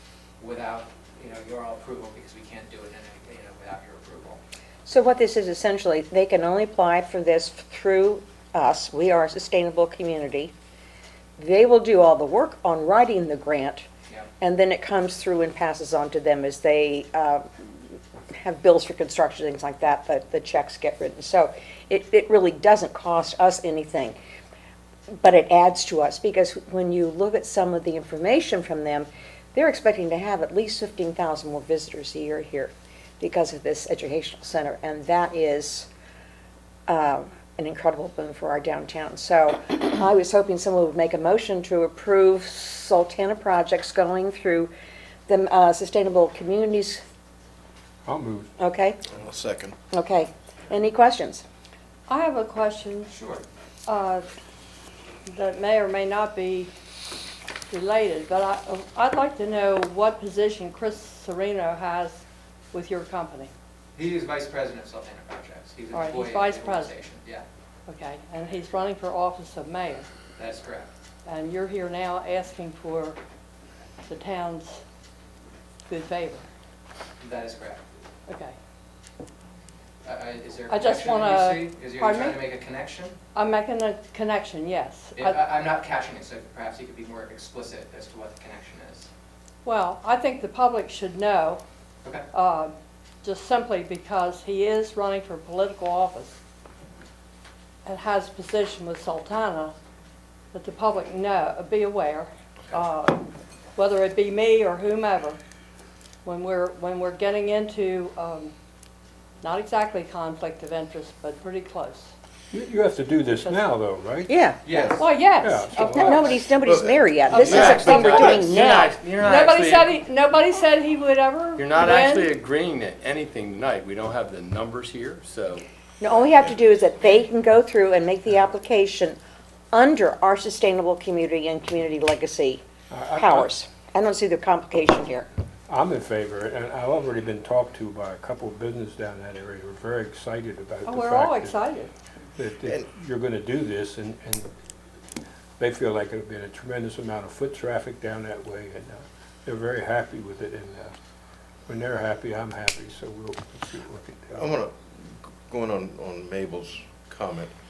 without, you know, your all approval, because we can't do it in, a- you know, without your approval. So what this is essentially, they can only apply for this through us, we are a sustainable community. They will do all the work on writing the grant, Yeah, and then it comes through and passes on to them as they uh, have bills for construction, things like that, the, the checks get written. So it, it really doesn't cost us anything, but it adds to us, because when you look at some of the information from them, they're expecting to have at least fifteen thousand more visitors a year here because of this educational center, and that is uh, an incredible boon for our downtown. So I was hoping someone would make a motion to approve Sultana projects going through the uh, Sustainable Communities, I'll move. okay? I'll second. Okay. Any questions? I have a question sure. uh, that may or may not be related, but I- I'd like to know what position Chris Sereno has with your company, He is vice president of Sultana Projects. He's an All right, employee he's of the vice president. organization. Yeah, okay? And he's running for office of mayor, that is correct. and you're here now asking for the town's good favor, That is correct. okay? Uh, uh, Is there a I just connection that wanna- you see? Is you pardon trying to me? make a connection? I'm making a connection, yes. Yeah, I- I'm not catching it, so perhaps you could be more explicit as to what the connection is. Well, I think the public should know Okay, uh, just simply because he is running for political office and has a position with Sultana, that the public know, be aware, uh, whether it be me or whomever, when we're, when we're getting into, um, not exactly conflict of interest, but pretty close. You you have to do this now, though, right? Yeah. yes. Well, yes, Yeah, of sure. No- course. Nobody's, nobody's mayor yet. This is Yeah, a thing we're but doing now. Nobody said he, nobody said he would ever You're not win. actually agreeing to anything tonight. We don't have the numbers here, so. No, All we have to do is that they can go through and make the application under our Sustainable Community and Community Legacy I- I- powers. I don't see the complication here. I'm in favor, and I've already been talked to by a couple of business down that area. We're very excited about the Oh, fact. We're all that- excited. That that you're going to do this, and, and they feel like there'll be a tremendous amount of foot traffic down that way, and uh, they're very happy with it, and uh, when they're happy, I'm happy, so we'll we'll see what we I can do. want to, going on, on Mabel's comment,